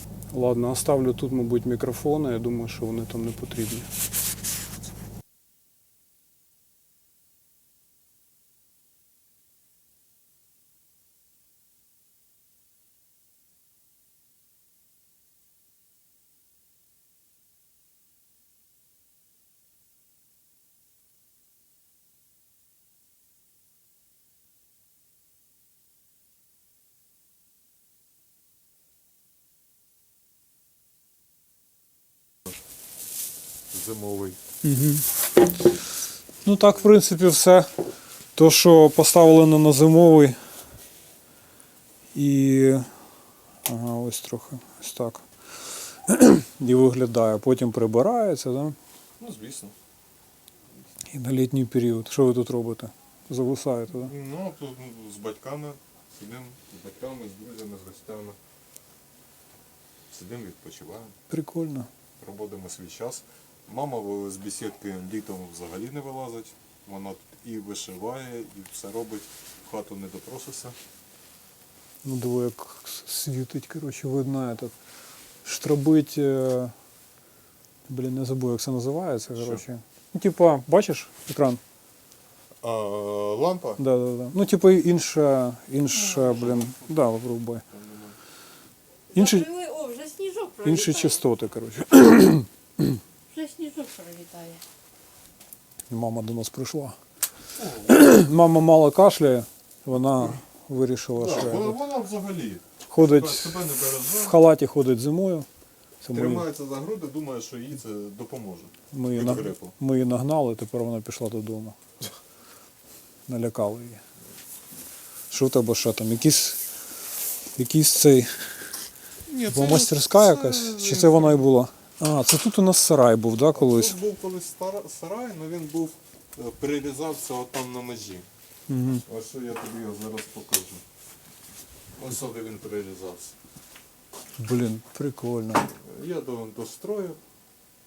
Ладно, оставлю тут, мабуть, мікрофони, я думаю, що вони там не потрібні. Зимовий. Угу. Ну так, в принципі, все. То, що поставлено на зимовий. І. Ага, ось трохи. Ось так. І виглядає. Потім прибирається, да? Ну, звісно. І на літній період. Що ви тут робите? зависаєте, да? Ну, тут ну, з батьками сидимо, з батьками, з друзями, з гостями. Сидимо, відпочиваємо, Прикольно. проводимо свій час. Мама з бесідки літом взагалі не вилазить. Вона тут і вишиває, і все робить, в хату не допроситься. Ну, диво, як світить, коротше, видно этот. Штрабить. е, Блін, не забув, як це називається, коротше. Ну, типа, бачиш екран? А лампа? Да, да, да. Ну, типу, інша, інша, блін, да, врубай. Інші, Закрили, О, вже сніжок пролітає. інші частоти, коротше. Вже сніжок пролітає. Мама до нас прийшла. Мама мало кашляє, вона вирішила, Так, що вона, взагалі ходить себе не в халаті ходить зимою. Це ми, тримається за груди, думає, що їй це допоможе. ми, її від наг- грипу. ми її нагнали, тепер вона пішла додому. Налякали її. Що в тебе ще там? Якийсь, якийсь цей Ні, була мастерська якась? Чи це вона і була? А, це тут у нас сарай був, да, колись? Тут був колись стара- сарай, але він був е, перерізався отам на межі. Угу. Ось що я тобі його зараз покажу. Ось де він перерізався. Блін, прикольно. Я до, дострою.